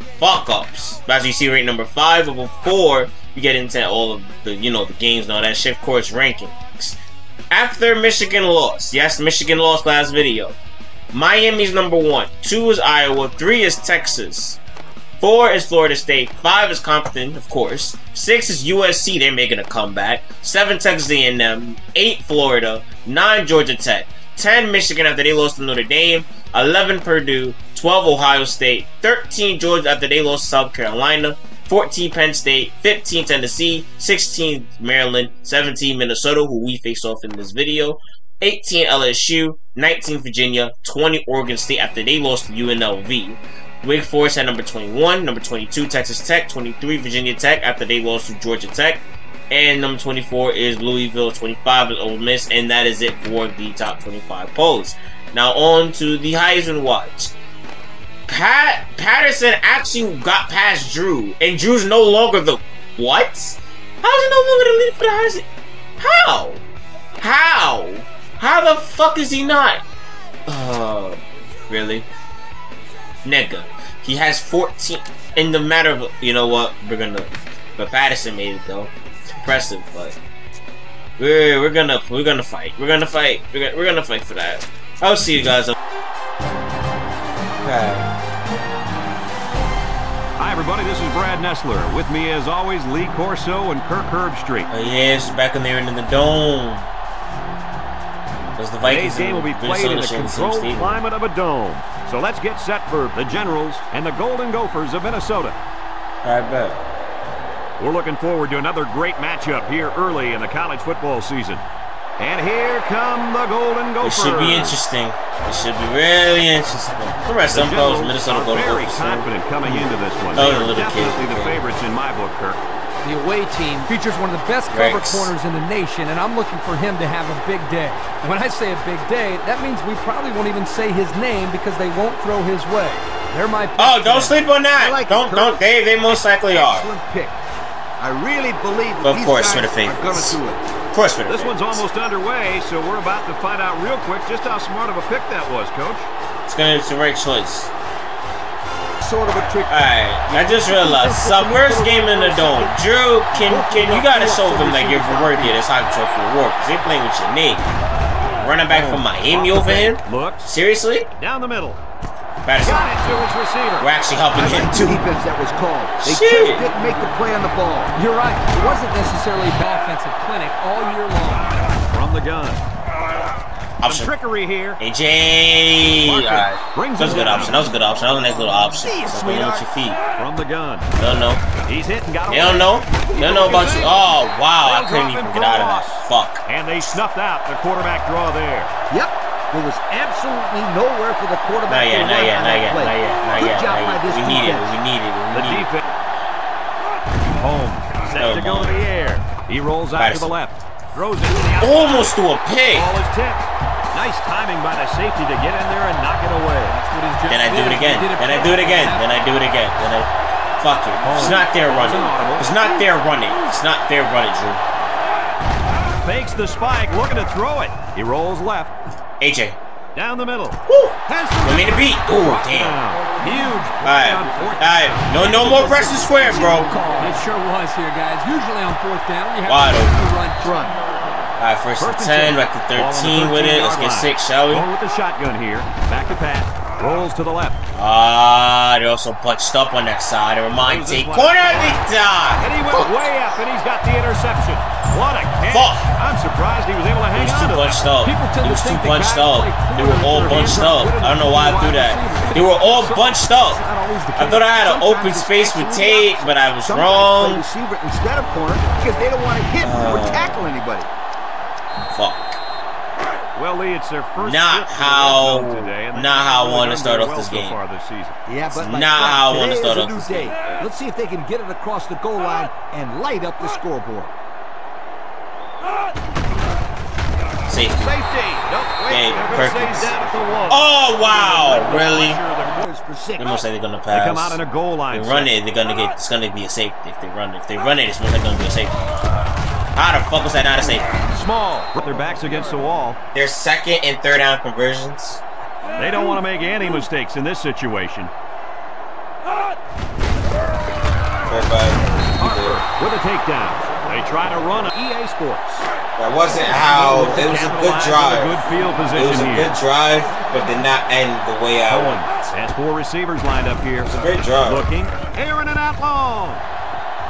Fuck ups. As you see, rate number five. But before we get into all of the, you know, the games and all that shit, course rankings. After Michigan lost, yes, Michigan lost last video. Miami's number one. Two is Iowa. Three is Texas. Four is Florida State. Five is Compton, of course. Six is USC. They're making a comeback. Seven Texas A&M. Eight Florida. Nine Georgia Tech. Ten Michigan after they lost to Notre Dame. Eleven Purdue. Twelve Ohio State. Thirteen Georgia after they lost to South Carolina. 14 Penn State, 15 Tennessee, 16 Maryland, 17 Minnesota, who we face off in this video, 18 LSU, 19 Virginia, 20 Oregon State after they lost to UNLV. Wake Forest at number 21, number 22 Texas Tech, 23 Virginia Tech after they lost to Georgia Tech, and number 24 is Louisville, 25 is Ole Miss, and that is it for the top 25 polls. Now on to the Heisman Watch. Pat Patterson actually got past Drew, and Drew's no longer the what? How's he no longer the leader for the Heisman? How? How? How the fuck is he not? Uh, really? Nigga. He has 14 in the matter of, you know what, we're gonna, but Patterson made it though. It's impressive, but we're, we're gonna, we're gonna fight. We're gonna fight. We're gonna, we're gonna fight for that. I'll see you guys. Okay. Hi, everybody. This is Brad Nessler. With me, as always, Lee Corso and Kirk Herbstreit. Oh, yes, back in there in the dome. Because the Vikings Today's game will be played in the controlled climate of a dome. So let's get set for the Generals and the Golden Gophers of Minnesota. I bet. We're looking forward to another great matchup here early in the college football season. And here come the Golden Gophers. It should be interesting. It should be really interesting. The rest of them Minnesota Golden very Gophers. confident coming into this one. Oh, they are little kid. definitely the favorites in my book, Kirk. The away team features one of the best cover Rex. corners in the nation, and I'm looking for him to have a big day. And when I say a big day, that means we probably won't even say his name because they won't throw his way. They're my oh, pick Oh, don't today. sleep on that. Like don't, it, don't. They, they most likely are. Excellent pick. I really believe that Of these course, guys for the are going favorites. to do it. Of course, we're the This one's almost underway, so we're about to find out real quick just how smart of a pick that was, Coach. It's gonna be the right choice. Sort of a trick. Alright, I just realized. It's worst game in the dome. Drew, can can you gotta show them that you're worthy of this high control for war? Cause they're playing with your name. Running back from Miami over him? Looks Seriously? down the middle. Patterson. Got it to his receiver. We're actually helping him like the too. defense that was called. They Shit. just didn't make the play on the ball. You're right. It wasn't necessarily an offensive clinic all year long. From the gun. Some Option. trickery here. AJ. Marcus Alright. That was a good option. That was a good option. That was a nice little option. See you, with your feet. From the gun. They don't know. He's hit and got They away. don't know. They don't know about you. Oh, wow. I couldn't even get out of that. Fuck. And they snuffed out the quarterback draw there. Yep. There was absolutely nowhere for the quarterback Not yet, to not run yet, on not that yet, play. not yet, not Good yet, job not by yet. this We need it, defense. We need it, we need it. defense. Home. Set to go my. in the air. He rolls out to the Patterson. left. Throws it to the outside. Almost to a pick. Ball is tipped. Nice timing by the safety to get in there and knock it away. That's what his job Then I do it again. Then I do it again. Then I do it again. Then I. Fuck it. Oh. It's not there running. It's not there running. It's not there running, Drew. Fakes the spike, looking to throw it. He rolls left. AJ. Down the middle. Woo! Has me to beat? Ooh, damn. Huge Alright. play on fourth Alright. No, no more press and square, bro. It sure was here, guys. Usually on fourth down, you have Wide to open. run Front. Alright, first and First and 10, back to Ball on the 13 with it. Let's get 13-yard six, shall we? With the shotgun here. Back to Pat. Rolls to the left. Ah, they also punched up on that side. It reminds me. Corner of the time! And he went way up, and he's got the interception. What a catch. Fuck. I'm surprised he was able to He hang was on too to bunched that. up. He was too bunched up. They were all bunched up. I don't know why I do that. They were all bunched up. I thought I had an open space with Tate, but I was wrong. receiver instead of corner because they don't want to hit or Uh. tackle anybody. Fuck. Well, Lee, it's their first Not trip to the how- today, and not how I wanna start very off this well game. So far this season. Yeah, but like not how I wanna start off this day. game. Let's see if they can get it across the goal line and light up the scoreboard. safety. Safety. Nope, wait. Hey, they're going to perfect. say down at the one. Oh wow, really? Boys for six. It looks they're gonna pass. They come out pass. in a goal line. they run it, they're gonna get. It's gonna be a safety. If they run it, if they run it, it's most likely gonna be a safety. How the fuck was that not a safety? Small. Put their backs against the wall. Their second and third down conversions. They don't want to make any mistakes in this situation. With a takedown. They try to run a EA Sports. that wasn't how. It was a good drive. a good field position It was a here. good drive, but did not end the way I wanted. has four receivers lined up here. It's a great drive. Looking. Aaron and out long.